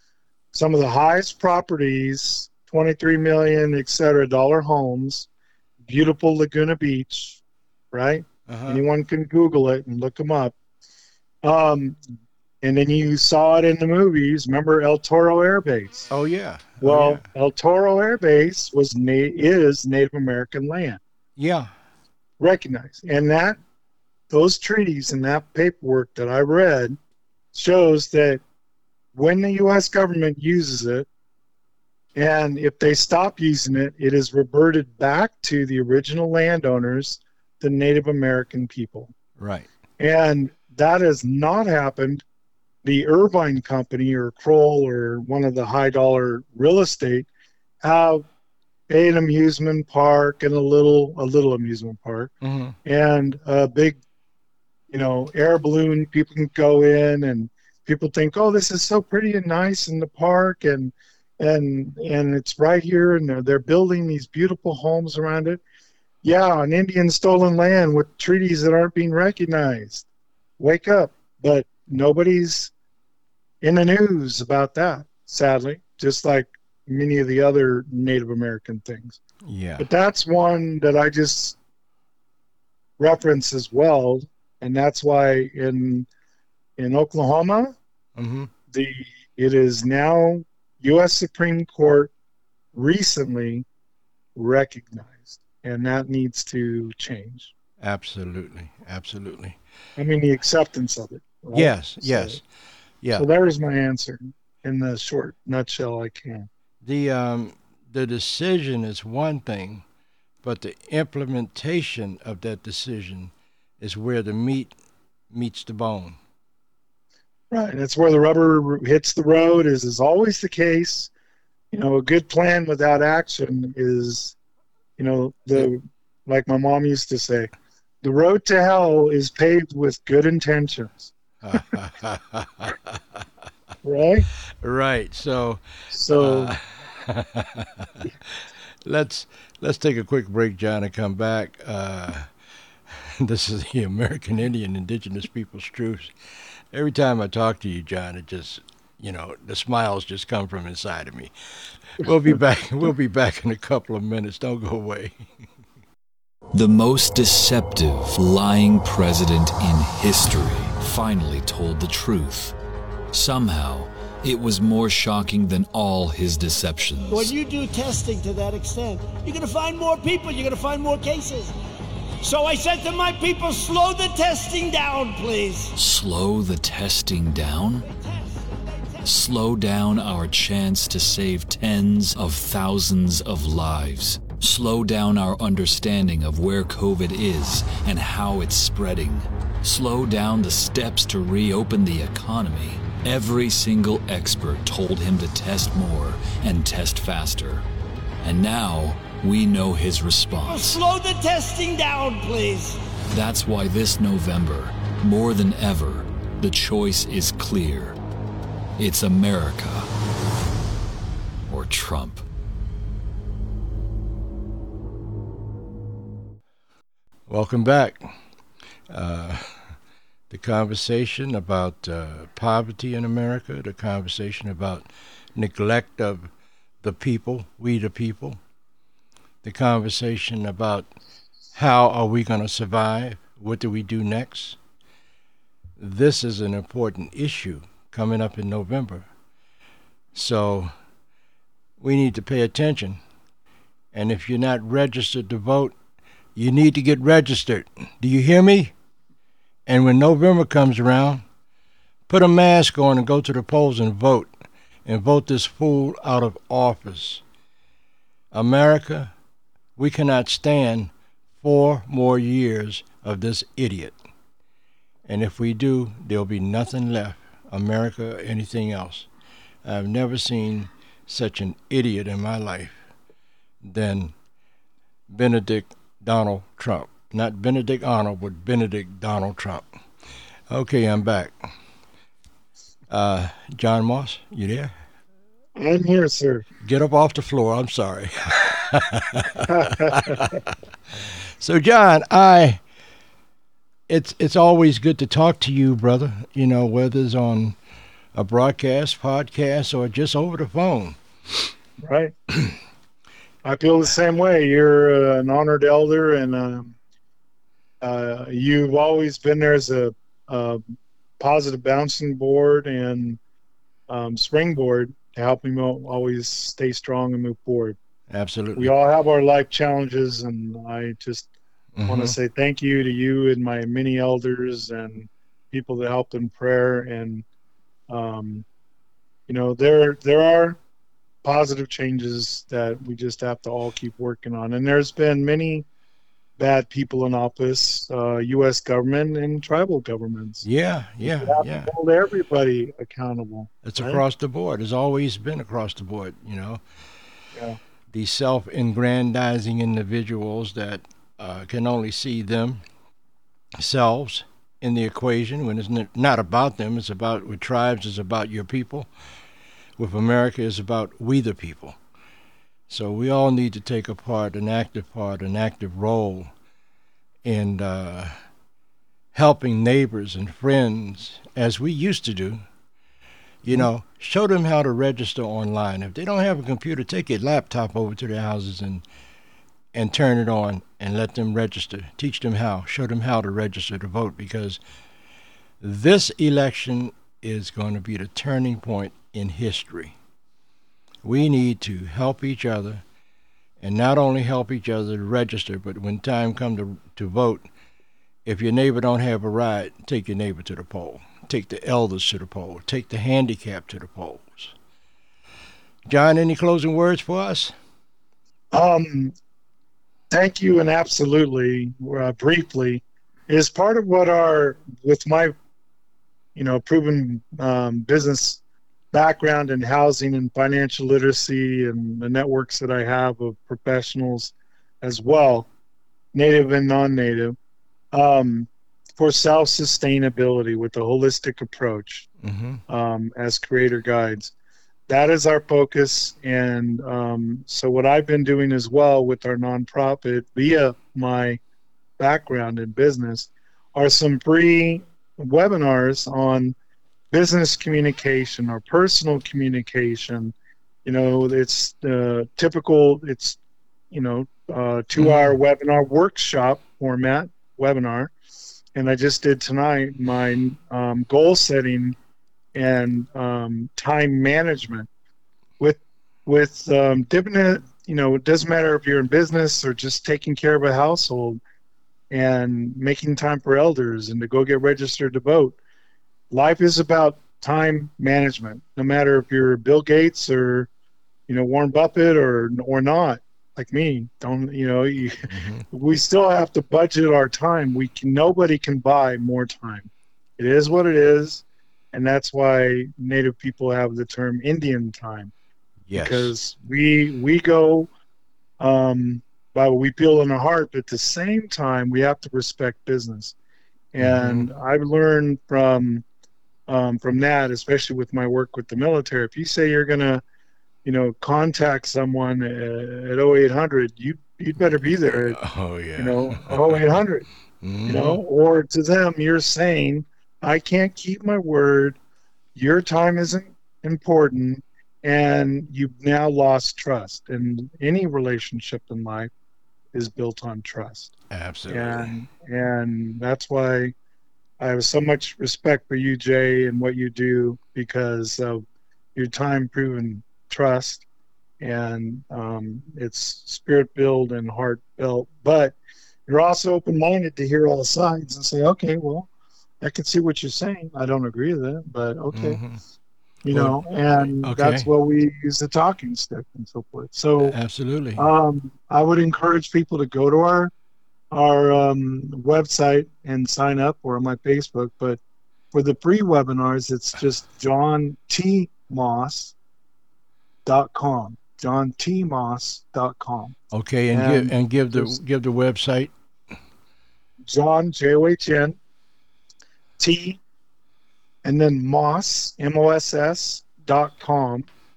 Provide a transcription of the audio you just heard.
some of the highest properties, 23 million, et cetera, dollar homes, beautiful Laguna Beach, right? Uh-huh. Anyone can Google it and look them up. Um, and then you saw it in the movies. Remember El Toro Air Base? Oh yeah. Oh, Well, El Toro Air Base was na- is Native American land yeah. recognized. And that those treaties and that paperwork that I read shows that when the US government uses it and if they stop using it, it is reverted back to the original landowners, the Native American people. Right. And that has not happened. The Irvine Company or Kroll or one of the high dollar real estate have an amusement park and a little a little amusement park hmm and a big you know, air balloon. People can go in and people think, oh, this is so pretty and nice in the park, and and and it's right here, and they're, they're building these beautiful homes around it. Yeah, on Indian stolen land with treaties that aren't being recognized. Wake up! But nobody's in the news about that, sadly. Just like many of the other Native American things. Yeah. But that's one that I just reference as well, and that's why in in Oklahoma, Mm-hmm. the it is now U.S. Supreme Court recently recognized, and that needs to change. Absolutely. Absolutely. I mean, the acceptance of it. right? Yes. So- Yes. Yeah. So there's my answer in the short nutshell I can. the um, the decision is one thing, but the implementation of that decision is where the meat meets the bone. Right. That's where the rubber hits the road, is is always the case. You know, a good plan without action is, you know, the like my mom used to say, the road to hell is paved with good intentions. Right? right. So So uh, let's let's take a quick break, John, and come back. Uh, this is the American Indian Indigenous Peoples Truth. Every time I talk to you, John, it just you know the smiles just come from inside of me. We'll be back. We'll be back in a couple of minutes. Don't go away. The most deceptive, lying president in history finally told the truth. Somehow, it was more shocking than all his deceptions. When you do testing to that extent, you're going to find more people, you're going to find more cases. So I said to my people, slow the testing down, please. Slow the testing down? Slow down our chance to save tens of thousands of lives. Slow down our understanding of where COVID is and how it's spreading. Slow down the steps to reopen the economy. Every single expert told him to test more and test faster. And now we know his Well, response. slow the testing down, please. That's why this November, more than ever, the choice is clear. It's America or Trump. Welcome back. Uh, the conversation about uh, poverty in America, the conversation about neglect of the people, we the people, the conversation about how are we going to survive, what do we do next. This is an important issue coming up in November. So we need to pay attention. And if you're not registered to vote, you need to get registered. Do you hear me? And when November comes around, put a mask on and go to the polls and vote. And vote this fool out of office. America, we cannot stand four more years of this idiot. And if we do, there'll be nothing left, America or anything else. I've never seen such an idiot in my life than Benedict Donald Trump. Not Benedict Arnold, but Benedict Donald Trump. Okay, I'm back. Uh, John Moss, you there? I'm here, sir. Get up off the floor. I'm sorry. so, John, I it's it's always good to talk to you, brother. You know, whether it's on a broadcast, podcast, or just over the phone. Right. I feel the same way. You're uh, an honored elder, and um, uh, you've always been there as a, a positive bouncing board and um, springboard to help me always stay strong and move forward. Absolutely. We all have our life challenges, and I just want to say thank you to you and my many elders and people that helped in prayer. And um, you know, there there are positive changes that we just have to all keep working on. And there's been many bad people in office, uh, U.S. government and tribal governments. Yeah, yeah, yeah. to hold everybody accountable. It's right? across the board. It's always been across the board, you know. Yeah. These self aggrandizing individuals that uh, can only see themselves in the equation when it's not about them. It's about with tribes. It's about your people. With America, it's about we the people. So we all need to take a part, an active part, an active role in uh, helping neighbors and friends as we used to do. You know, show them how to register online. If they don't have a computer, take your laptop over to their houses and and turn it on and let them register. Teach them how. Show them how to register to vote because this election is going to be the turning point in history. We need to help each other and not only help each other to register, but when time comes to, to vote, if your neighbor don't have a ride, take your neighbor to the poll. Take the elders to the polls, Take the handicapped to the polls. John, any closing words for us? Um, thank you, and absolutely, uh, briefly, is part of what our with my, you know, proven um, business background in housing and financial literacy and the networks that I have of professionals as well, native and non-native, um, for self-sustainability with a holistic approach mm-hmm. um, as creator guides that is our focus. And um, so, what I've been doing as well with our nonprofit via my background in business are some free webinars on business communication or personal communication. You know, it's the typical, it's, you know, uh, two hour mm-hmm. webinar workshop format webinar. And I just did tonight my um, goal setting and um, time management. With with um, it, you know, it doesn't matter if you're in business or just taking care of a household and making time for elders and to go get registered to vote. Life is about time management. No matter if you're Bill Gates or you know Warren Buffett or or not, like me, don't you know? You, mm-hmm. We still have to budget our time. We can. Nobody can buy more time. It is what it is and that's why Native people have the term Indian time. Yes. Because we we go um, by what we feel in our heart, but at the same time we have to respect business. And mm-hmm. I've learned from um, from that, especially with my work with the military. If you say you're gonna, you know, contact someone at, 0800, you you'd better be there. At, oh yeah. You know, 0800. Mm-hmm. You know, or to them, you're saying I can't keep my word. Your time isn't important, and you've now lost trust. And any relationship in life is built on trust. Absolutely. And and that's why I have so much respect for you, Jay, and what you do because of your time proven trust. And um, it's spirit filled and heartfelt. But you're also open minded to hear all sides and say, okay, well, I can see what you're saying. I don't agree with it, but okay. Mm-hmm. You well, know, and okay. that's what we use the talking stick and so forth. So absolutely, um, I would encourage people to go to our our um, website and sign up, or my Facebook. But for the free webinars, it's just John T Moss dot com. John T Moss dot com. Okay, and, and give and give the give the website. John J O H N T, and then Moss, M O S S dot com,